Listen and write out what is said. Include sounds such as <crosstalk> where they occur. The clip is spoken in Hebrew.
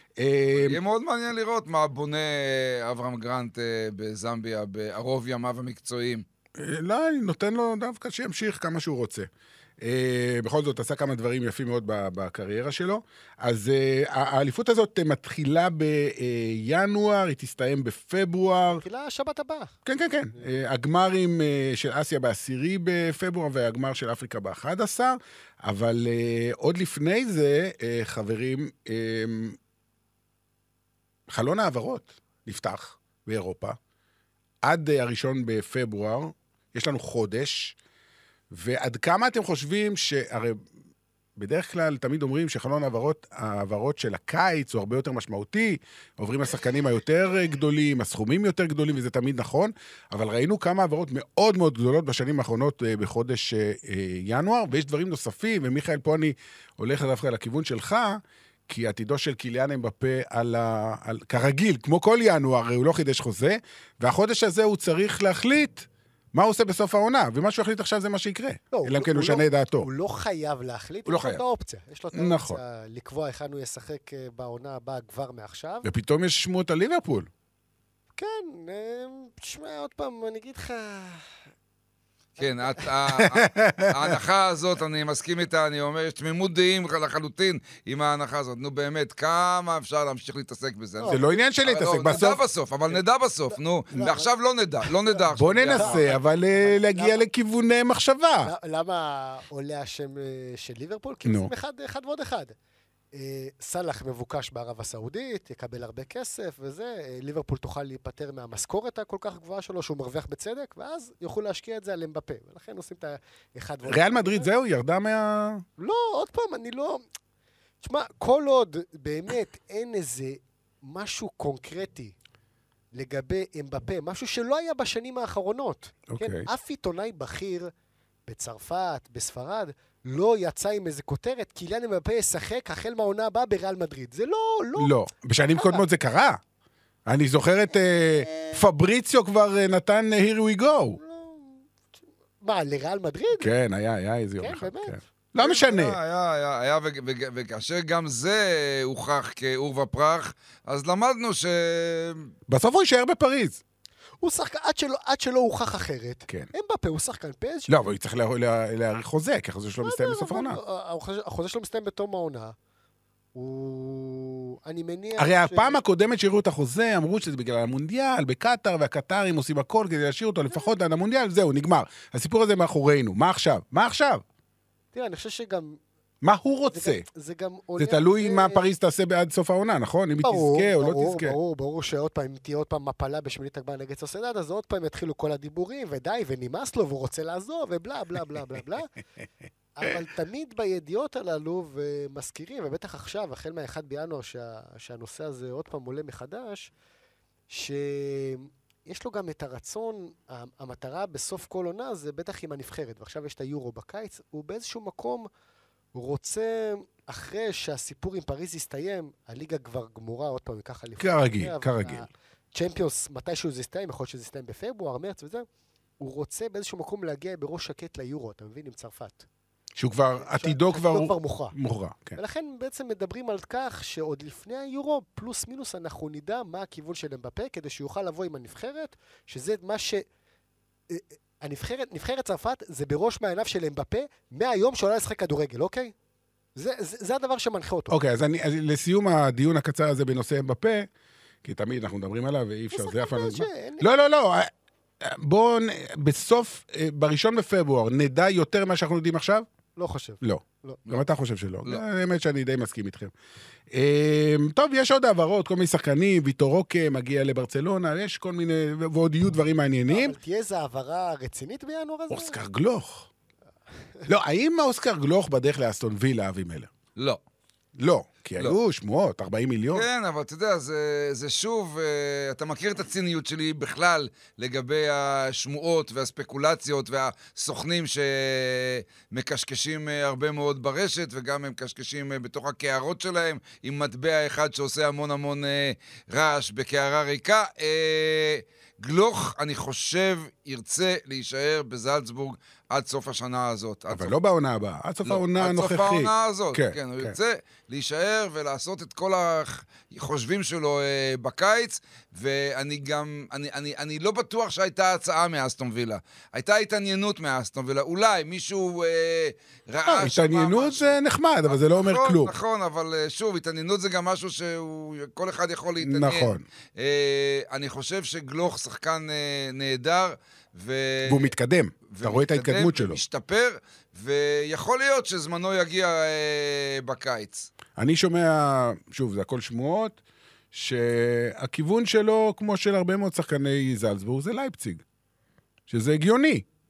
אה, יהיה מאוד מעניין לראות מה בונה אברהם גרנט אה, בזמביה, בערוב ימיו המקצועיים. אה, לא, אני נותן לו דווקא שימשיך כמה שהוא רוצה. אה, בכל זאת, עשה כמה דברים יפים מאוד ב- בקריירה שלו. אז אה, ה- האליפות הזאת אה, מתחילה בינואר, היא תסתיים בפברואר. תחילה השבת הבאה. כן, כן, כן. אה, הגמרים אה, של אסיה בעשירי בפברואר והגמר של אפריקה באחד עשר, אבל אה, עוד לפני זה, אה, חברים, אה, חלון העברות נפתח באירופה. עד אה, הראשון בפברואר, יש לנו חודש, ועד כמה אתם חושבים שהרי... בדרך כלל תמיד אומרים שחלון העברות, העברות של הקיץ הוא הרבה יותר משמעותי, עוברים השחקנים היותר אה, גדולים, הסכומים יותר גדולים, וזה תמיד נכון, אבל ראינו כמה העברות מאוד מאוד גדולות בשנים האחרונות אה, בחודש אה, אה, ינואר, ויש דברים נוספים, ומיכאל, פה אני הולך דווקא לכיוון שלך, כי עתידו של קיליאן אמבפה על ה... על... כרגיל, כמו כל ינואר, הרי הוא לא חידש חוזה, והחודש הזה הוא צריך להחליט מה הוא עושה בסוף העונה, ומה שהוא יחליט עכשיו זה מה שיקרה. לא, אלא אם כן הוא לא- ישנה את דעתו. הוא לא חייב להחליט, הוא לא יש לו את חייב. האופציה. יש לו את נכון. האופציה לקבוע היכן הוא ישחק אה, בעונה הבאה כבר מעכשיו. ופתאום יש שמועות על ליברפול. כן, אה, תשמע, עוד פעם, אני אגיד לך... כן, את- ה- ההנחה הזאת, אני מסכים איתה, אני אומר, יש תמימות דעים לחלוטין עם ההנחה הזאת. נו באמת, כמה אפשר להמשיך להתעסק בזה? לא, זה לא עניין של אבל להתעסק, לא, בסוף... נדע בסוף, אבל נדע בסוף, נו. ועכשיו לא נדע, לא נדע. בוא עכשיו. ננסה, אבל אה, להגיע למה? לכיווני מחשבה. ל- למה עולה השם אה, של ליברפול? כי נו. עושים אחד, אחד ועוד אחד. אה, סאלח מבוקש בערב הסעודית, יקבל הרבה כסף וזה, אה, ליברפול תוכל להיפטר מהמשכורת הכל כך גבוהה שלו, שהוא מרוויח בצדק, ואז יוכלו להשקיע את זה על אמבפה. ולכן עושים את האחד ועוד ריאל אחד. מדריד זהו, ירדה מה... לא, עוד פעם, אני לא... תשמע, כל עוד באמת אין איזה משהו קונקרטי לגבי אמבפה, משהו שלא היה בשנים האחרונות. אוקיי. כן, אף עיתונאי בכיר בצרפת, בספרד, לא יצא עם איזה כותרת, קיליאן אמבפה ישחק החל מהעונה הבאה בריאל מדריד. זה לא, לא. לא. בשנים קודמות זה קרה. אני זוכר את אה, פבריציו כבר אה, נתן אה, here we go. לא. מה, לריאל מדריד? כן, היה, היה איזה יום כן, אחד. באמת. כן. לא משנה. היה, היה, היה, היה וג- וג- וכאשר גם זה הוכח כעורבא פרח, אז למדנו ש... בסוף הוא יישאר בפריז. הוא שחקן, עד שלא, עד שלא הוכח אחרת. כן. אמבפה הוא שחקן פז' לא, אבל הוא צריך לה- לה- להאריך חוזה, כי החוזה שלו לא, מסתיים בסוף העונה. החוזה- החוזה שלו מסתיים בתום העונה. הוא... אני מניח הרי הפעם הקודמת שהראו את החוזה, אמרו שזה בגלל המונדיאל, בקטאר, והקטרים עושים הכל כדי להשאיר אותו כן. לפחות עד המונדיאל, זהו, נגמר. הסיפור הזה מאחורינו. מה עכשיו? מה עכשיו? תראה, אני חושב שגם... מה הוא זה לא רוצה? גם- זה גם זה הולך תלוי ל- מה פריז תעשה עד סוף העונה, נכון? אם היא ברור, תזכה או לא ברור, תזכה. ברור, ברור שעוד פעם, אם תהיה עוד פעם מפלה בשמינית הגמר נגד סוסדד, אז עוד פעם יתחילו כל הדיבורים, ודי, ונמאס לו, והוא רוצה לעזוב, ובלה, בלה, בלה, בלה, <laughs> בלה. אבל תמיד בידיעות הללו, ומזכירים, ובטח עכשיו, החל מה-1 בינואר, שה, שהנושא הזה עוד פעם עולה מחדש, שיש לו גם את הרצון, ה- המטרה בסוף כל עונה זה בטח עם הנבחרת, ועכשיו יש את היורו בקיץ, הוא באיזשהו מקום רוצה, אחרי שהסיפור עם פריז יסתיים, הליגה כבר גמורה, עוד פעם, היא ככה לפני. כרגיל, כרגיל. צ'מפיונס, מתישהו זה יסתיים, יכול להיות שזה יסתיים בפברואר, מרץ וזה, הוא רוצה באיזשהו מקום להגיע בראש שקט ליורו, אתה מבין? עם צרפת. שהוא כבר, עתידו כבר עתידו כבר מוכרע. מוכרע. כן. ולכן בעצם מדברים על כך שעוד לפני היורו, פלוס מינוס, אנחנו נדע מה הכיוון של אמבפה, כדי שיוכל לבוא עם הנבחרת, שזה מה ש... אה, הנבחרת, נבחרת צרפת זה בראש מעייניו של אמבפה מהיום שהוא עלה לשחק כדורגל, אוקיי? זה, זה, זה הדבר שמנחה אותו. אוקיי, אז אני, אז לסיום הדיון הקצר הזה בנושא אמבפה, כי תמיד אנחנו מדברים עליו ואי אפשר, זה אף פעם לא ש- נגמר. אין לי- לא, לא, לא. אה, אה, בואו, נ- בסוף, אה, בראשון בפברואר, נדע יותר מה שאנחנו יודעים עכשיו? לא חושב. לא. לא. גם אתה חושב שלא. אה, לא. האמת שאני די מסכים איתכם. אה, טוב, יש עוד העברות, כל מיני שחקנים, ויטור רוקה מגיע לברצלונה, יש כל מיני, ו- ועוד יהיו דברים מעניינים. אבל תהיה איזו העברה רצינית בינואר הזה? אוסקר גלוך. לא, האם אוסקר גלוך בדרך לאסטון וילה, אבי מלר? לא. לא, כי לא. היו שמועות, 40 מיליון. כן, אבל אתה יודע, זה, זה שוב, אה, אתה מכיר את הציניות שלי בכלל לגבי השמועות והספקולציות והסוכנים שמקשקשים אה, הרבה מאוד ברשת, וגם הם מקשקשים אה, בתוך הקערות שלהם, עם מטבע אחד שעושה המון המון אה, רעש בקערה ריקה. אה, גלוך, אני חושב, ירצה להישאר בזלצבורג עד סוף השנה הזאת. עד אבל סוף לא בעונה הבאה, עד סוף העונה הנוכחית. עד סוף העונה הזאת, כן, כן. כן. הוא כן. ירצה להישאר ולעשות את כל החושבים שלו אה, בקיץ, ואני גם, אני, אני, אני לא בטוח שהייתה הצעה מאסטון וילה. הייתה התעניינות מאסטון וילה. אולי מישהו אה, לא, ראה... שמה התעניינות משהו. זה נחמד, אבל זה לא אומר נכון, כלום. נכון, אבל אה, שוב, התעניינות זה גם משהו שכל אחד יכול להתעניין. נכון. אה, אני חושב שגלוך שחקן אה, נהדר, ו... והוא מתקדם, אתה רואה את ההתקדמות שלו. משתפר, ויכול להיות שזמנו יגיע אה, בקיץ. אני שומע, שוב, זה הכל שמועות, שהכיוון שלו, כמו של הרבה מאוד שחקני זלצבורג, זה לייפציג. שזה הגיוני.